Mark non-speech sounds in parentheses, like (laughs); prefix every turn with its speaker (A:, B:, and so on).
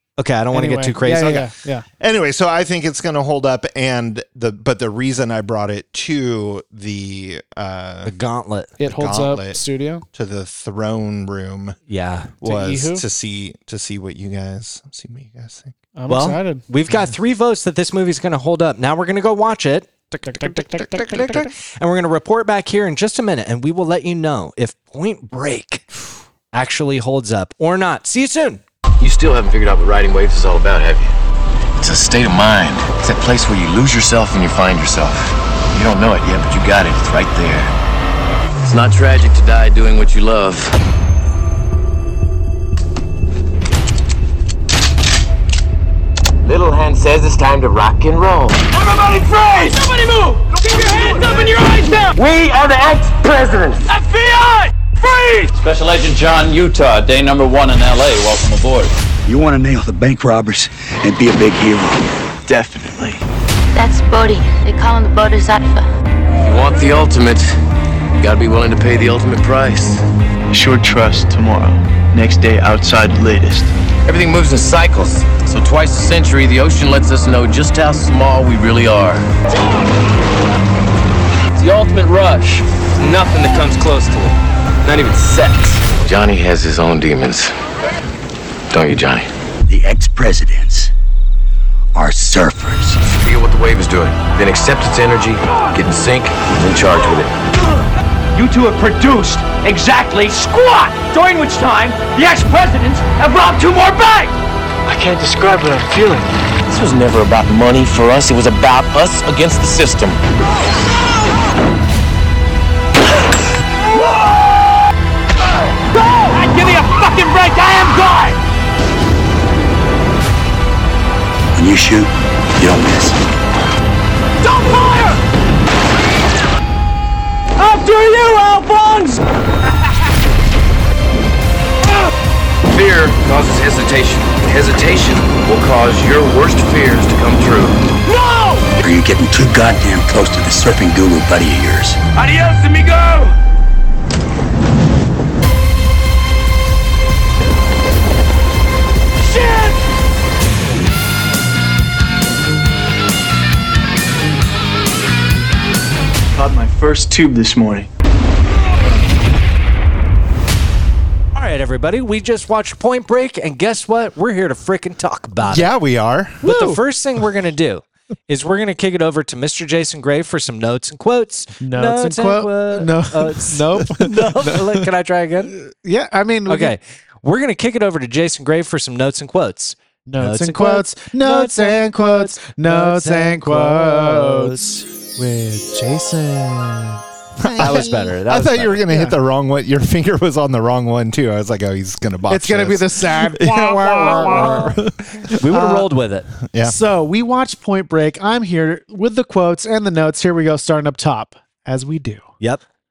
A: Okay, I don't want to
B: Anyway,
A: get too crazy.
B: Yeah,
A: Okay.
B: yeah, yeah,
C: anyway. So I think it's going to hold up. And the but the reason I brought it to the uh
A: The Gauntlet.
B: yeah. It holds up
C: Gauntlet.
B: studio.
C: to the throne room
A: Yeah.
C: was to,
B: Ihu?
C: see to see what you guys see what you guys think.
B: I'm
A: well,
B: (laughs) excited.
A: we've got three votes that this movie's going to hold up. Now we're going to go watch it. And we're going to report back here in just a minute, and we will let you know if Point Break actually holds up or not. See you soon.
D: You still haven't figured out what riding waves is all about, have you? It's a state of mind. It's that place where you lose yourself and you find yourself. You don't know it yet, but you got it. It's right there. It's not tragic to die doing what you love. says it's time to rock and roll.
E: Everybody freeze! Somebody move! Keep your hands up and your eyes down!
D: We are the ex-presidents.
E: FBI! Freeze!
F: Special Agent John Utah, day number one in LA. Welcome aboard.
G: You want to nail the bank robbers and be a big hero.
D: Definitely.
H: That's Bodhi. They call him the Bodhisattva.
D: You want the ultimate, you gotta be willing to pay the ultimate price.
I: Assured trust tomorrow. Next day outside latest.
D: Everything moves in cycles, so twice a century the ocean lets us know just how small we really are. It's the ultimate rush. There's nothing that comes close to it. Not even sex. Johnny has his own demons. Don't you, Johnny?
G: The ex presidents are surfers.
D: Feel what the wave is doing, then accept its energy, get in sync, and then charge with it.
E: You two have produced exactly squat! During which time, the ex-presidents have robbed two more banks!
D: I can't describe what I'm feeling. This was never about money for us, it was about us against the system.
E: Go! I give me a fucking break, I am God!
G: When you shoot, you don't miss.
E: Don't fire! After you, Alphonse!
D: Fear causes hesitation. Hesitation will cause your worst fears to come true.
E: No!
G: Or you're getting too goddamn close to the surfing guru buddy of yours.
E: Adios, amigo! Shit!
I: Caught my first tube this morning.
A: All right, everybody. We just watched Point Break, and guess what? We're here to freaking talk about it.
C: Yeah, we are.
A: But the first thing we're going to do is we're going to kick it over to Mr. Jason Gray for some notes and quotes.
B: Notes and quote- no. (laughs)
A: quotes.
B: Nope.
A: no. (laughs) Look, Can I try again?
B: Yeah, I mean, we can-
A: Okay. We're going to kick it over to Jason Gray for some notes and quotes.
B: Notes and quotes, notes and quotes, notes and quotes with Jason.
A: That was better. That
C: I
A: was
C: thought you were
A: better.
C: going to hit the wrong one. Your (laughs) finger was on the wrong one, too. I was like, oh, he's going to box
B: It's gonna be the
C: this.
B: sad.
A: (laughs)
B: (laughs)
A: We would have rolled with it.
C: Yeah.
B: So we watched Point Break. I'm here with the quotes and the notes. Here we go, starting up top, as we do.
A: Yep.